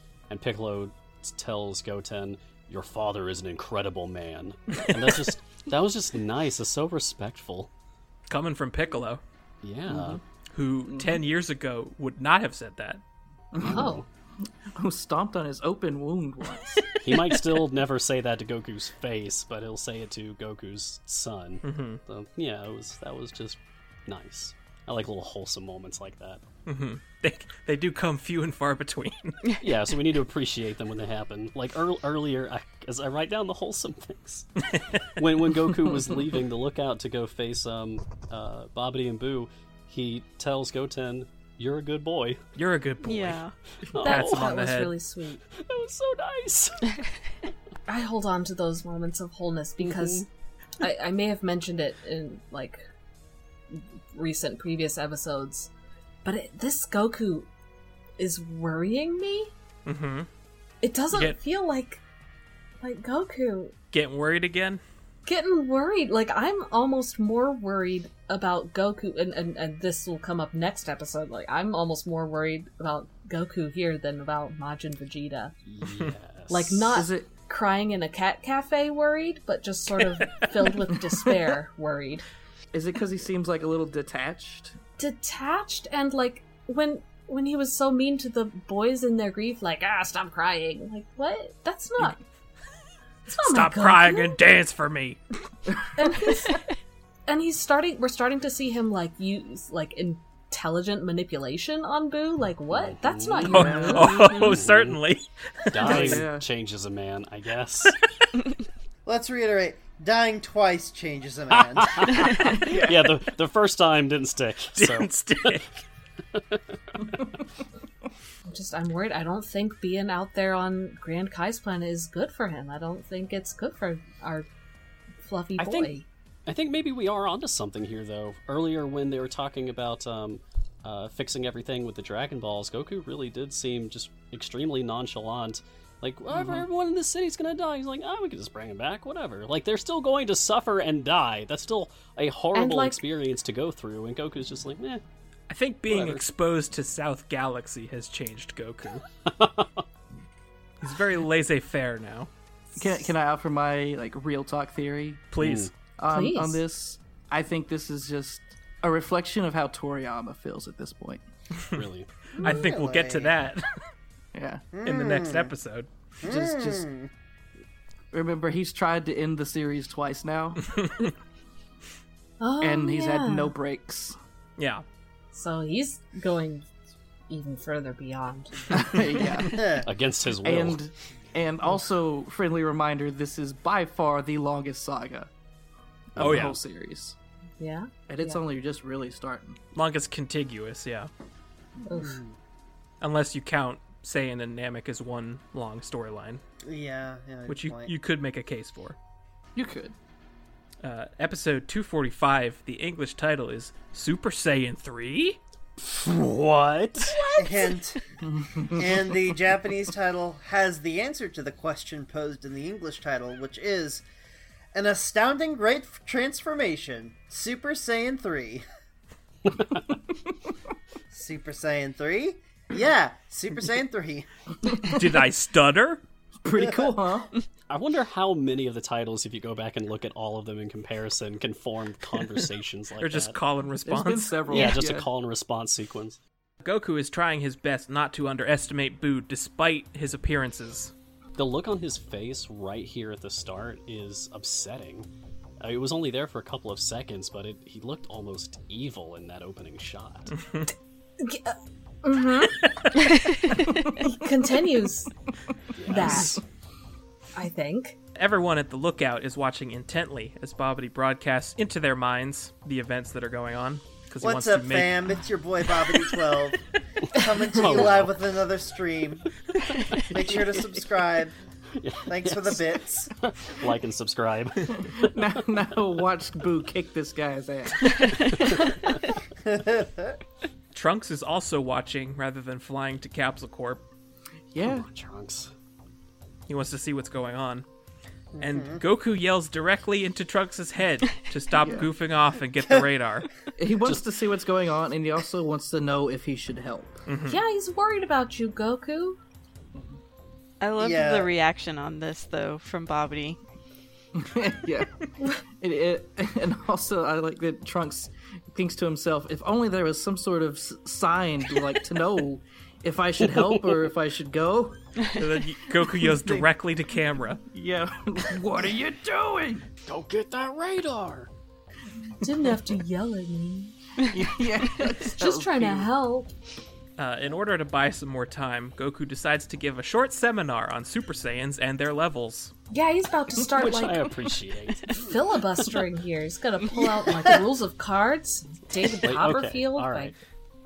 And Piccolo t- tells Goten, "Your father is an incredible man," and that's just that was just nice. It's so respectful. Coming from Piccolo, Yeah, who 10 years ago would not have said that. oh, Who stomped on his open wound once. he might still never say that to Goku's face, but he'll say it to Goku's son. So yeah, it was that was just nice. I like little wholesome moments like that. They, they do come few and far between. Yeah, so we need to appreciate them when they happen. Like ear earlier, I, as I write down the wholesome things, when when Goku was leaving the lookout to go face um uh, Bobbity and Boo, he tells Goten, "You're a good boy." You're a good boy. Yeah. Pats oh, him on the that was head. really sweet. that was so nice. I hold on to those moments of wholeness Mm-hmm. because I, I may have mentioned it in like recent previous episodes, but it, this Goku is worrying me. hmm It doesn't Get- feel like like Goku Getting worried again? getting worried. Like I'm almost more worried about Goku, and, and and this will come up next episode. Like I'm almost more worried about Goku here than about Majin Vegeta. yes. Like not Is it crying in a cat cafe worried, but just sort of filled with despair worried. is it because he seems like a little detached? Detached and like when when he was so mean to the boys in their grief, like ah, stop crying. Like what? That's not. That's not Stop Oh my crying Goku. and dance for me. and he's and he's starting. We're starting to see him like use like intelligent manipulation on Boo. Like what? That's not you. Oh, oh, certainly. dying Yeah. changes a man, I guess. Let's reiterate: dying twice changes a man. yeah, the the first time didn't stick. So Didn't stick. Just I'm worried. I don't think being out there on Grand Kai's planet is good for him. I don't think it's good for our fluffy I boy. think- I think maybe we are onto something here, though. Earlier, when they were talking about um, uh, fixing everything with the Dragon Balls, Goku really did seem just extremely nonchalant. Like, well, everyone in this city's gonna die. He's like, oh, we can just bring him back, whatever. Like, they're still going to suffer and die. That's still a horrible like- experience to go through. And Goku's just like, eh. I think being Whatever. exposed to South Galaxy has changed Goku. He's very laissez faire now. Can, can I offer my like real talk theory Please. on, Please. on this? I think this is just a reflection of how Toriyama feels at this point. Really? Hmm. I think we'll get to that Yeah. in the Hmm. next episode. Just just Hmm. remember he's tried to end the series twice now Oh, and he's had yeah. no breaks. Yeah. So he's going even further beyond. yeah. Against his will. And and also friendly reminder this is by far the longest saga of Oh, the yeah. whole series. Yeah. And it's only just really starting. Longest contiguous, yeah. Hmm. Oof. Unless you count Saiyan and Namek as one long storyline, yeah, yeah. good which you, point. you could make a case for. You could. Uh, episode 245, the English title is Super Saiyan 3? what? hint. and the Japanese title has the answer to the question posed in the English title, which is an astounding great f- transformation. Super Saiyan 3. Super Saiyan 3? Yeah, Super Saiyan 3. Did I stutter? Pretty cool, huh? I wonder how many of the titles, if you go back and look at all of them in comparison, can form conversations like Or just that. call and There's been response? several. yeah, just a call and response sequence. Goku is trying his best not to underestimate Boo despite his appearances. the look on his face right here at the start is upsetting. Uh, It was only there for a couple of seconds, but it, he looked almost evil in that opening shot. Mm-hmm. Continues Yes. that. I think. Everyone at the lookout is watching intently as Bobbity broadcasts into their minds the events that are going on because he What's wants up, to make fam? It's your boy Bobbity12 coming to Oh, you wow. live with another stream. Make sure to subscribe. Thanks for the bits. like and subscribe. now, now watch Boo kick this guy's ass. Trunks is also watching rather than flying to Capsule Corp. Yeah. Trunks. He wants to see what's going on. And Mm-hmm. Goku yells directly into Trunks' head to stop goofing off and get the radar. He wants to see what's going on, and he also wants to know if he should help. Yeah, he's worried about you, Goku. I loved Yeah. the reaction on this though from Bobbity. yeah. It, it, and also, I like that Trunks thinks to himself, if only there was some sort of s- sign, like, to know if I should help or if I should go. And then y- Goku yells directly to camera. Yeah. what are you doing? Go get that radar! Didn't have to yell at me. yeah. Just trying to help. Uh, in order to buy some more time, Goku decides to give a short seminar on Super Saiyans and their levels. Yeah, he's about to start Which I like appreciate. filibustering here. He's gonna pull out like rules of cards, David Like, okay, Copperfield. all like, right.